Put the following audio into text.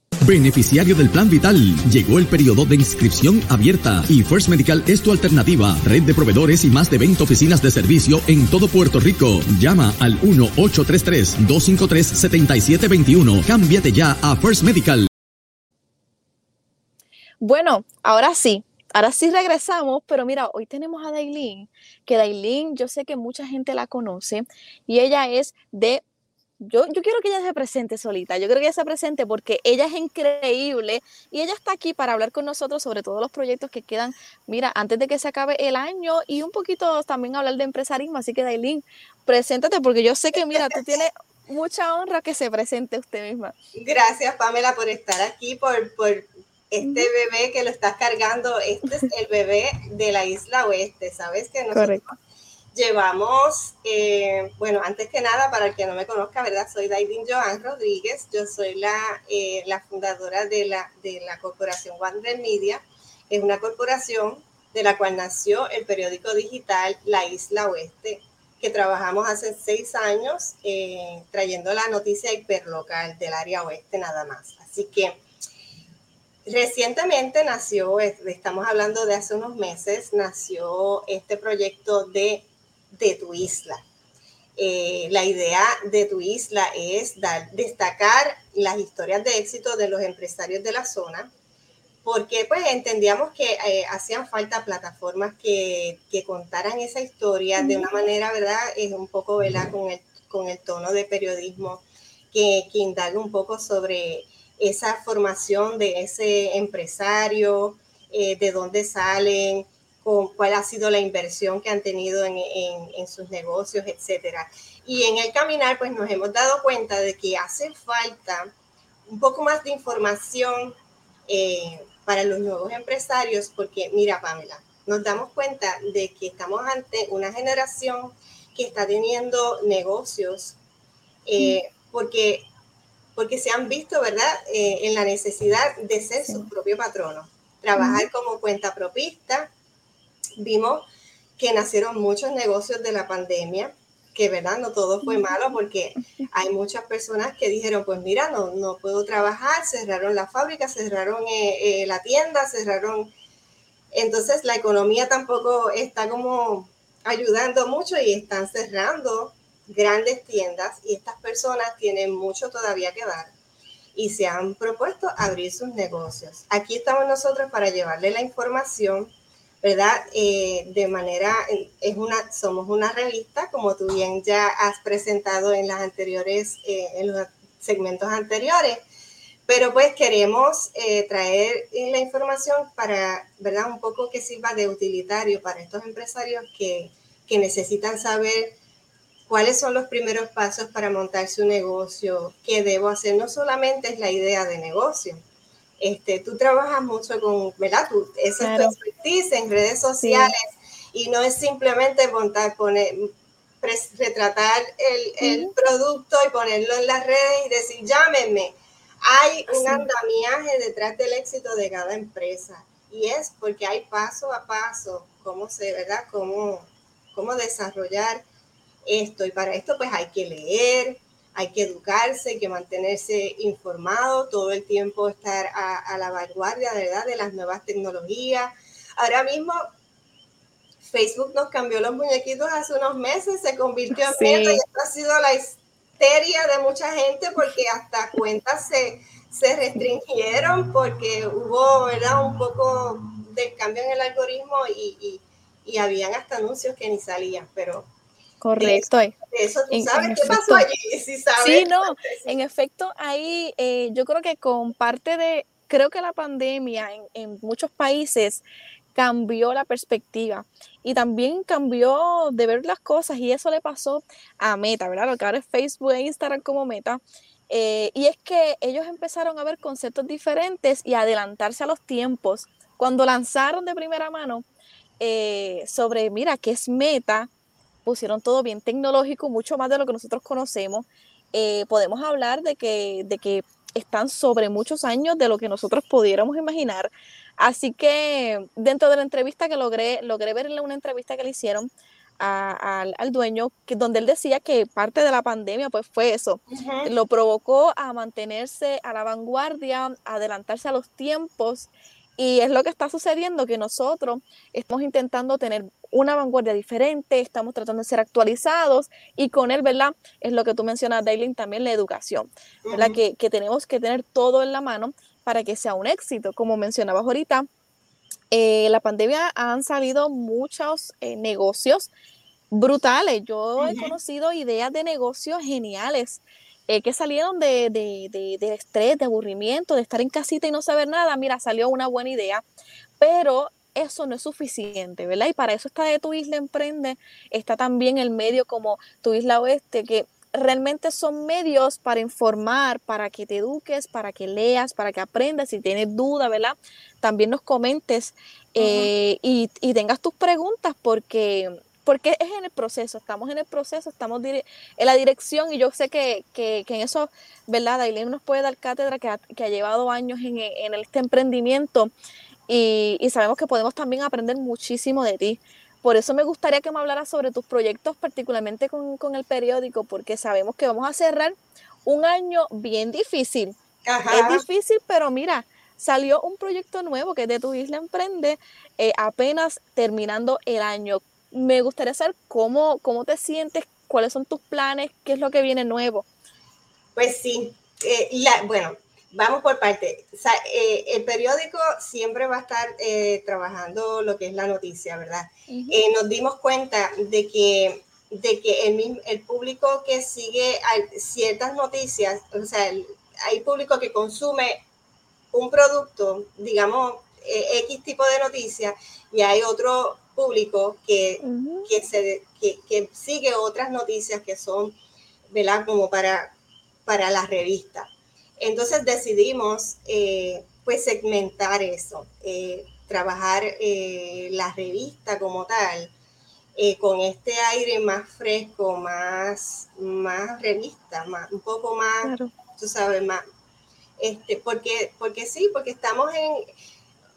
Beneficiario del Plan Vital. Llegó el periodo de inscripción abierta y First Medical es tu alternativa. Red de proveedores y más de 20 oficinas de servicio en todo Puerto Rico. Llama al 1-833-253-7721. Cámbiate ya a First Medical. Bueno, ahora sí, Ahora sí regresamos, pero mira, hoy tenemos a Dailin, que Dailin yo sé que mucha gente la conoce y ella es de yo, yo quiero que ella se presente solita, yo creo que ella se presente porque ella es increíble y ella está aquí para hablar con nosotros sobre todos los proyectos que quedan, mira, antes de que se acabe el año y un poquito también hablar de empresarismo, así que Dailin, preséntate porque yo sé que, mira, tú tienes mucha honra que se presente usted misma. Gracias, Pamela, por estar aquí, por, por este bebé que lo estás cargando, este es el bebé de la isla oeste, ¿sabes? Que nosotros llevamos, eh, bueno, antes que nada, para el que no me conozca, ¿verdad? Soy Daidin Joan Rodríguez, yo soy la, eh, la fundadora de la, de la corporación Wander Media, es una corporación de la cual nació el periódico digital La Isla Oeste, que trabajamos hace seis años eh, trayendo la noticia hiperlocal del área oeste nada más. Así que recientemente nació, estamos hablando de hace unos meses, nació este proyecto de de tu isla. Eh, la idea de tu isla es dar, destacar las historias de éxito de los empresarios de la zona, porque pues entendíamos que eh, hacían falta plataformas que, que, contaran esa historia de una manera, ¿verdad? Es un poco, ¿verdad? Con el, con el tono de periodismo que, que indague un poco sobre esa formación de ese empresario, eh, de dónde salen, cuál ha sido la inversión que han tenido en, sus negocios, etcétera. Y en el caminar, pues nos hemos dado cuenta de que hace falta un poco más de información eh, para los nuevos empresarios, porque mira, Pamela, nos damos cuenta de que estamos ante una generación que está teniendo negocios eh, porque, porque se han visto, ¿verdad?, eh, en la necesidad de ser su propio patrono, trabajar como cuenta propista, vimos que nacieron muchos negocios de la pandemia, que verdad, no todo fue malo porque hay muchas personas que dijeron, pues mira, no, no puedo trabajar, cerraron la fábrica, cerraron eh, eh, la tienda, cerraron... Entonces la economía tampoco está como ayudando mucho y están cerrando grandes tiendas y estas personas tienen mucho todavía que dar y se han propuesto abrir sus negocios. Aquí estamos nosotros para llevarle la información ¿verdad? Eh, de manera, es una, somos una revista, como tú bien ya has presentado en las anteriores, eh, los segmentos anteriores, pero pues queremos eh, traer la información para, ¿verdad? Un poco que sirva de utilitario para estos empresarios que, que necesitan saber cuáles son los primeros pasos para montar su negocio, qué debo hacer, no solamente es la idea de negocio, este, tú trabajas mucho con, ¿verdad? Tú, eso es tu expertise en redes sociales y no es simplemente montar, poner, retratar el, el producto y ponerlo en las redes y decir, llámenme. Hay un andamiaje detrás del éxito de cada empresa y es porque hay paso a paso cómo se, ¿verdad? Cómo, cómo desarrollar esto y para esto pues hay que leer, hay que educarse, hay que mantenerse informado, todo el tiempo estar a, la vanguardia ¿verdad? de las nuevas tecnologías. Ahora mismo Facebook nos cambió los muñequitos hace unos meses, se convirtió en sí. y esto ha sido la histeria de mucha gente porque hasta cuentas se, se restringieron porque hubo ¿verdad? un poco de cambio en el algoritmo y, y, y habían hasta anuncios que ni salían, pero Correcto. Eso tú sabes qué pasó allí, sí no, en efecto, ahí eh, yo creo que con parte de, creo que la pandemia en, muchos países cambió la perspectiva y también cambió de ver las cosas y eso le pasó a Meta, ¿verdad? Lo que ahora es Facebook e Instagram como Meta. Eh, y es que ellos empezaron a ver conceptos diferentes y adelantarse a los tiempos cuando lanzaron de primera mano eh, sobre, mira, qué es meta, pusieron todo bien tecnológico, mucho más de lo que nosotros conocemos. Eh, podemos hablar de que, de que están sobre muchos años de lo que nosotros pudiéramos imaginar. Así que dentro de la entrevista que logré, logré verle una entrevista que le hicieron al, dueño, que, donde él decía que parte de la pandemia pues fue eso, lo provocó a mantenerse a la vanguardia, a adelantarse a los tiempos y es lo que está sucediendo, que nosotros estamos intentando tener una vanguardia diferente, estamos tratando de ser actualizados y con él, ¿verdad? Es lo que tú mencionas, Daylin, también la educación, ¿verdad? que, que, tenemos que tener todo en la mano para que sea un éxito. Como mencionabas ahorita, eh, la pandemia han salido muchos eh, negocios brutales. Yo he conocido ideas de negocios geniales eh, que salieron de, de, estrés, de aburrimiento, de estar en casita y no saber nada. Mira, salió una buena idea, pero eso no es suficiente, ¿verdad? Y para eso está de Tu Isla Emprende, está también el medio como Tu Isla Oeste, que realmente son medios para informar, para que te eduques, para que leas, para que aprendas, si tienes duda, ¿verdad? También nos comentes eh, y, y, tengas tus preguntas porque porque es en el proceso, estamos en el proceso, estamos en la dirección y yo sé que, que, en eso, ¿verdad? Dailin nos puede dar cátedra que ha, que ha llevado años en, en, este emprendimiento y, y, sabemos que podemos también aprender muchísimo de ti. Por eso me gustaría que me hablaras sobre tus proyectos, particularmente con, con el periódico, porque sabemos que vamos a cerrar un año bien difícil. Es difícil, pero mira, salió un proyecto nuevo que es de Tu Isla Emprende, eh, apenas terminando el año me gustaría saber cómo, cómo te sientes, cuáles son tus planes, qué es lo que viene nuevo. Pues sí, eh, bueno, vamos por parte. Eh, el periódico siempre va a estar eh, trabajando lo que es la noticia, ¿verdad? nos dimos cuenta de que, de que el, el público que sigue ciertas noticias, o sea, hay público que consume un producto, digamos, X tipo de noticias, y hay otro público que, que, se, que, sigue otras noticias que son, ¿verdad? Como para, para la revista. Entonces decidimos, eh, pues, segmentar eso, eh, trabajar eh, la revista como tal, con este aire más fresco, más, más revista, más, un poco más, tú sabes, más, este, porque, porque sí, porque estamos en,